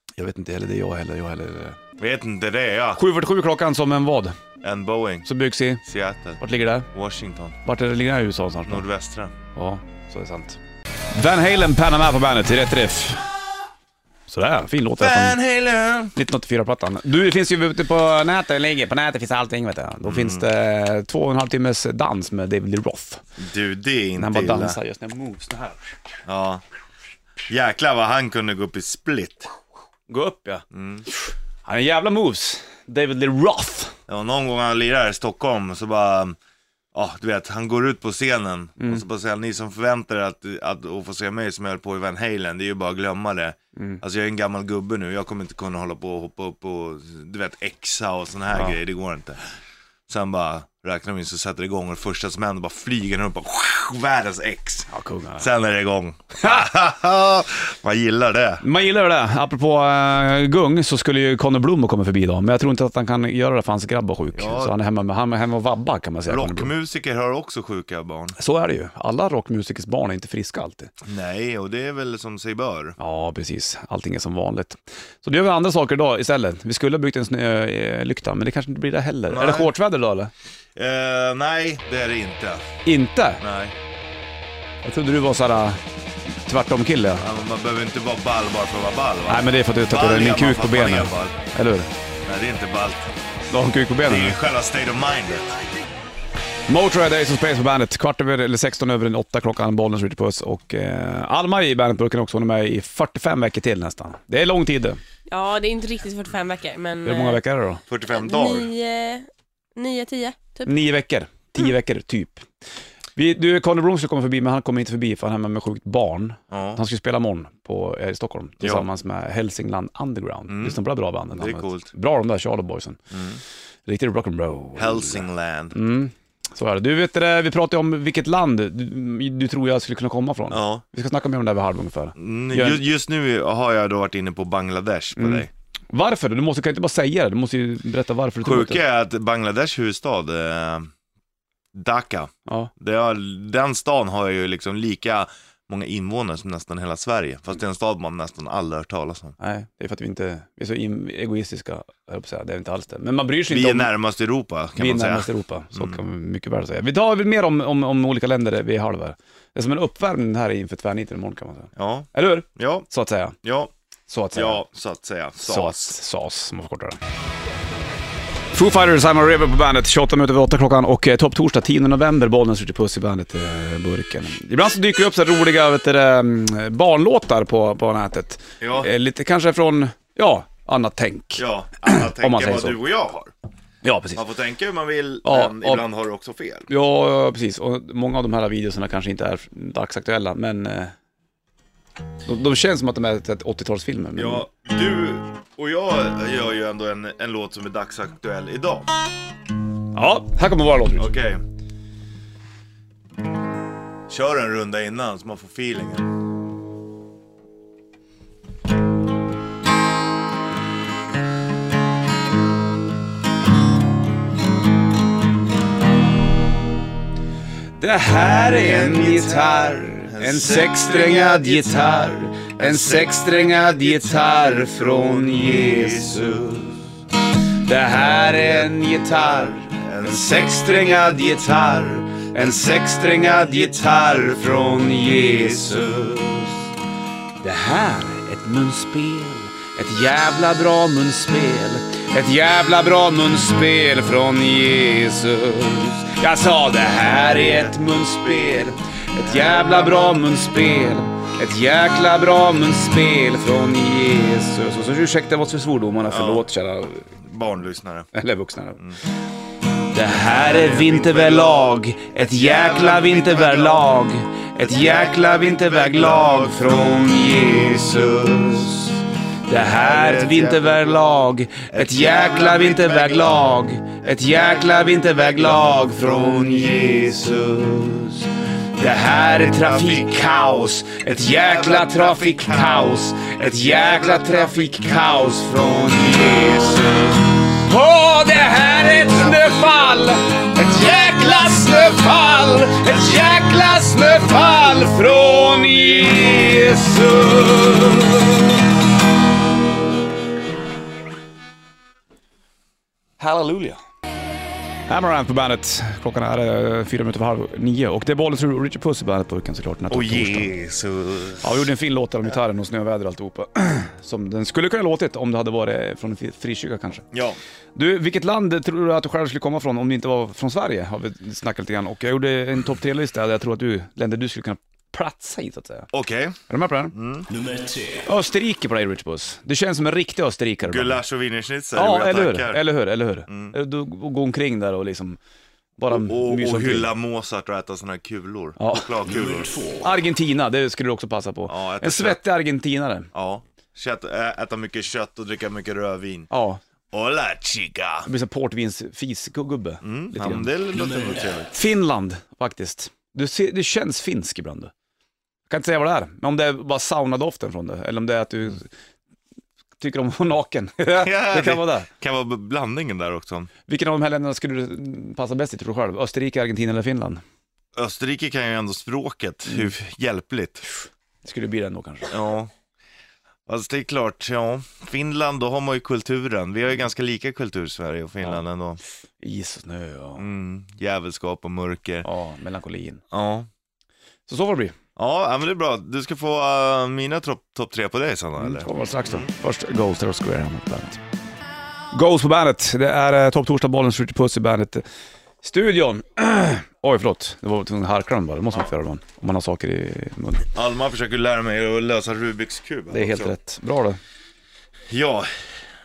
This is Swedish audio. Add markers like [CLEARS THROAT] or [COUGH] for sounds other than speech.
Jag vet inte heller, det är jag heller, jag heller. Vet inte det, ja. 7.47 klockan som en vad? En Boeing. Så byggs i, Seattle. vart ligger det? Washington. Vart är det ligger det i USA någonstans? då? Nordvästra. Ja, så är det sant. Van Halen, Panama på bandet, i rätt riff. Sådär, fin låt. där från- Van Halen! 1984-plattan. Du, det finns ju ute på nätet, eller ligger på nätet finns allting vet du. Mm. Då finns det två och en halv timmes dans med David Lee Roth. Du, det är När han inte bara illa. dansar just när moves här. Ja. Jäklar vad han kunde gå upp i split. Gå upp ja. Mm. Han är en jävla moves. David Lee Roth. Ja, någon gång han lirar här i Stockholm så bara, ja du vet, han går ut på scenen och så bara säger han, ni som förväntar er att, att, att få se mig som jag höll på i Van Halen, det är ju bara att glömma det. Alltså jag är en gammal gubbe nu, jag kommer inte kunna hålla på och hoppa upp och du vet, exa och såna här grejer, det går inte. Sen bara räknar de in så sätter det igång och det första som händer bara flyger han upp och [LAUGHS] världens ex. Ja, kungar. Sen är det igång. Man gillar det. Man gillar ju det. Apropå eh, gung så skulle ju Conor Blom komma förbi idag, men jag tror inte att han kan göra det för hans grabb var sjuk. Ja. Så han är hemma, med, han är hemma och vabbar kan man säga. Conor Blom. Rockmusiker har också sjuka barn. Så är det ju. Alla rockmusikers barn är inte friska alltid. Nej, och det är väl som sig bör. Ja, precis. Allting är som vanligt. Så det gör vi andra saker idag istället. Vi skulle ha byggt en snölykta, men det kanske inte blir det heller. Nej. Är det shortsväder idag eller? Eh, nej, det är det inte. Inte? Nej, Jag trodde du var eh, såhär tvärtom-kille. Ja, men man behöver inte vara ball bara för att vara ball va? Nej, men det är för att du tatuerade Ball min är man kuk på för att man är benen. ball. Eller hur? Nej, det är inte ballt. Du har en kuk på Det benen? är ju nu. själva state of mindet. Motörhead, Ace of Space på bandet. Kvart över, eller 16 över den åtta klockan, Bollnäs Ritchie Puss och eh, Alma i bandetburken också. Hon är med i 45 veckor till nästan. Det är lång tid det. Ja, det är inte riktigt 45 veckor, men... eh, Hur många veckor är det då? 45 dagar. Nio, nio, tio, typ. Nio veckor. Tio veckor, typ. Vi, du, Conor Blom skulle komma förbi, men han kommer inte förbi för han är hemma med sjukt barn. Ja, Han ska ju spela imorgon på, eh, i Stockholm tillsammans med Hälsingland Underground. Mm. Lyssna på det bra bandet. Det är coolt. Mm. Bra de där Charlie Boysen. Riktigt rock'n'roll. Helsingland. Mm. Så är det. Du vet det, där, vi pratade ju om vilket land du, du tror jag skulle kunna komma från. Ja. Vi ska snacka mer om det här vid halv ungefär. Mm, Gör- Just, just nu har jag då varit inne på Bangladesh Mm. på dig. Varför? Du måste, kan inte bara säga det, du måste ju berätta varför du tror att det. Sjuka är att Bangladesh huvudstad, eh, Dhaka, Ja. det har, den stan har ju liksom lika många invånare som nästan hela Sverige. Fast det är en stad man nästan aldrig hört talas om. Nej, det är för att vi inte, vi är så in, egoistiska, jag höll på att säga, det är inte alls det. Men man bryr sig Vi inte är om... närmast Europa kan vi är man säga. Mm. närmast Europa, så kan man mycket väl säga. Vi tar väl mer om, om, om olika länder vid halv här. Det är som en uppvärmning här inför tvärniten imorgon kan man säga. Ja, Eller hur? ja, Så att säga. ja, Så att säga. ja, så att säga. Så att, SAS. SAS, om man får korta det. Foo Fighters, I'm a River på bandet, 28 minuter över 8 klockan och eh, topp torsdag 10 november, Bollnäs skjuter puss i bandet, eh, burken. Ibland så dyker det upp så här roliga vet du, det, mm, barnlåtar på, på nätet. Ja. Eh, lite kanske från, ja, annat tänk. Ja, [CLEARS THROAT] alla tänker man säger vad så. du och jag har. Ja, precis. Man får tänka hur man vill, Ja, men ja. ibland har du också fel. Ja, ja, precis. Och många av de här videorna kanske inte är dagsaktuella, men eh, de, de känns som att de är ett- ett 80-talsfilmer. men- Ja, du och jag gör ju ändå en, en låt som är dagsaktuell idag. ja, här kommer våra låtar. Okej. Kör en runda innan så man får feelingen. Det här är en gitarr, en sexsträngad gitarr, en sexsträngad gitarr från Jesus. Det här är en gitarr, en sexsträngad gitarr, en sexsträngad gitarr från Jesus. Det här är ett munspel, ett jävla bra munspel, ett jävla bra munspel från Jesus. Jag sa det här är ett munspel, Ett jävla bra munspel, ett jäkla bra munspel från Jesus. Och så ursäkta vad för svordomarna, förlåt kära, Barnlyssnare. [LAUGHS] eller vuxna. Det här är vinterväglag, ett jäkla vinterväglag, ett jäkla vinterväglag från Jesus. Det här är ett vinterväglag, ett jäkla vinterväglag, ett jäkla vinterväglag från Jesus. Det här är trafikkaos, ett jäkla trafikkaos, ett jäkla trafikkaos från Jesus. Åh, det här är ett snöfall! Ett jäkla snöfall! Ett jäkla snöfall från Jesus! Halleluja! Amaranth på bandet. Klockan är eh, fyra minuter över halv nio och det är Bollnäs och Richard Puss i bandet på Pucken såklart. den här Och torsdagen. Jesus. Ja, vi gjorde en fin låt där om gitarren och snöväder och alltihopa. [CLEARS THROAT] Som den skulle kunna låtit om det hade varit från en fri- frikyrka kanske. Ja. Du, vilket land tror du att du själv skulle komma från om du inte var från Sverige? Har vi snackat lite grann. Och jag gjorde en topp tre-lista där jag tror att du, länder du skulle kunna platsa i så att säga. Okej. Är du med på den? Mm. Nummer tre. Österrike på dig Rich Buss. Du känns som en riktig österrikare. Gulasch och wienerschnitzel. Ja, jag eller hur? tackar. Eller hur? Eller hur? Eh, Du går omkring där och liksom bara Mm. Och, myser och omkring. hylla Mozart och äta såna här kulor. Ja. Chokladkulor. Argentina, det skulle du också passa på. Ja, jag en tycker svettig argentinare. Ja. Kött, ä- äta mycket kött och dricka mycket rödvin. Ja, Hola chica! det blir som portvinsfisgubbe. Mm, Lite ja, grann. men det låter nog trevligt. Finland, faktiskt. Du, ser, du känns finsk ibland. du. Jag kan inte säga vad det är, men om det är bara saunadoften från det, eller om det är att du tycker om att vara naken. [LAUGHS] det kan vara det. Kan vara b- blandningen där också. Vilken av de här länderna skulle du passa bäst i tror du själv? Österrike, Argentina eller Finland? Österrike kan ju ändå språket, Mm. hur hjälpligt. Det skulle bli den då kanske. Ja. Alltså det är klart, ja. Finland, då har man ju kulturen. Vi har ju ganska lika kultur, Sverige och Finland ändå. Is och snö och Mm, djävulskap och mörker. ja, melankolin. Ja. Så så får det bli. Ja, ja men det är bra. Du ska få äh, mina topp top tre på dig sen då, eller? Mm, Det kommer strax då. Först Ghost och Square Hammer på bandet. Ghost på bandet. Det är eh, Topp Torsdag, bollen skjuter puss i bandet. Studion. [CLEARS THROAT] Oj, förlåt. Det var tvungen att harkla den bara. Det måste man få göra ibland. Om man har saker i munnen. Alma försöker lära mig att lösa Rubiks kub. här Det är helt också. rätt. Bra då. Ja.